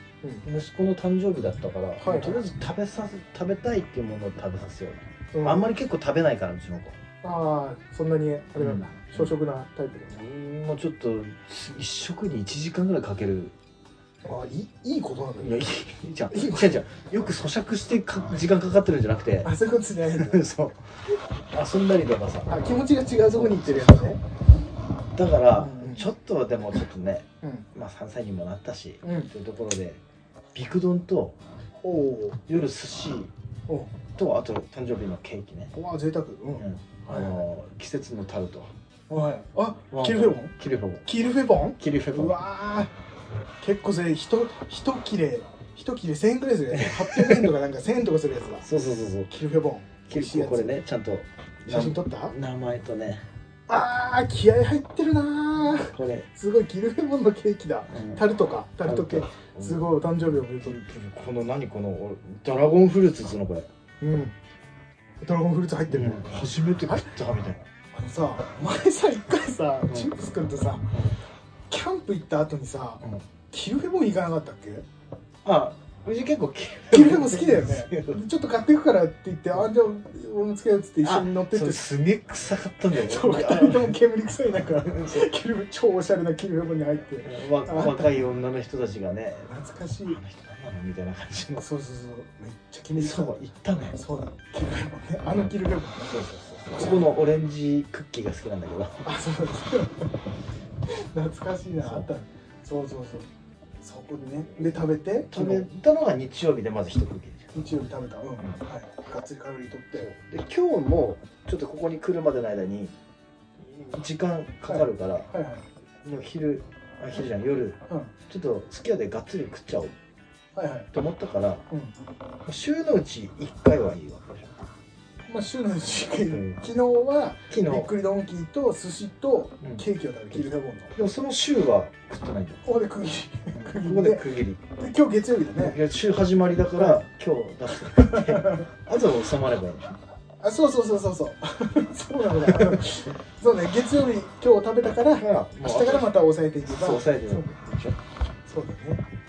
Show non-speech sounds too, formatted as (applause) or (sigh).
う息子の誕生日だったから、はいとりあえず食べさせ食べたいっていうものを食べさせよう、うん、あんまりり結構食べないからうちの子ああそんなにあれなんだ、うん小食なタイプだねもうちょっと一食に1時間ぐらいかけるあいいいいことなんだいねやいいじゃんいいじゃんじゃんよく咀嚼してか時間かかってるんじゃなくてあそういうことじゃないん (laughs) だそう遊んだりとかさあ気持ちが違うとこに行ってるやつねだからうんちょっとはでもちょっとねうんまあ3歳にもなったしうんというところでビクドンとおお夜寿司おおとあと誕生日のケーキね、うわ贅沢ううんん、あの季節のタルトはいあキルフェボンキルフェボンキルフェボンキルフェボうンわー結構それひとひと切れひと切れ1000円くらいするやつ800円とかなんか1000円とかするやつだそうそうそうそうキルフェボン結構これねちゃんと写真撮った名前とねあー気合入ってるなーこれ、すごいキルフェボンのケーキだうんタルトかタルトケーキすいごいお誕生日おめでとうこの何この俺ドラゴンフルーツっつうのこれ、うんドラゴンフルーツ入ってるね、初めて食ったみたいあのさ前さ一回さうんチップス君とさキャンプ行った後にさな、キルフェボン行かなかったっけあうち結構キキルフェボン好きだよねちょっと買っていくからって言ってあじゃあ俺もつけようっつって一緒に乗ってっそてれすげえ臭かったんだよねそう2人とも煙臭い中 (laughs) そうキルフェ超おしゃれなキルフェボンに入ってわ若い女の人たちがね懐かしあいの人何なのみたいな感じのそうそうそうめっちゃ煙臭そいう行ったねそうだキルフェボンねあのキルフェボンねそうそうそうここのオレンジクッキーが好きなんだけどあそうそう懐かしいなそうあったそうそうそうそこでねで食べて食べたのが日曜日でまず一クッキーでしょ日曜日食べたうん、はい、がっつりカロリーとってで今日もちょっとここに来るまでの間に時間かかるから、はいはいもう昼あ昼じゃん夜うんちょっとすき家でがっつり食っちゃおうはいはいと思ったからうん週のうち1回はいいわけじゃんまあ週の一回うん昨日は昨びっ日くりドンキーと寿司とうんケーキを食べてキルフェボンのでもその週は食ってないじゃんここで区切こりこで区切り、りで今日月曜日だねいや週始まりだから今日出してもらってあとは収まればいいじゃんあそうそうそうそうそう (laughs) そうなのだそうね月曜日今日食べたからだから明日からまた抑えていけばそう抑えてるそうそうだね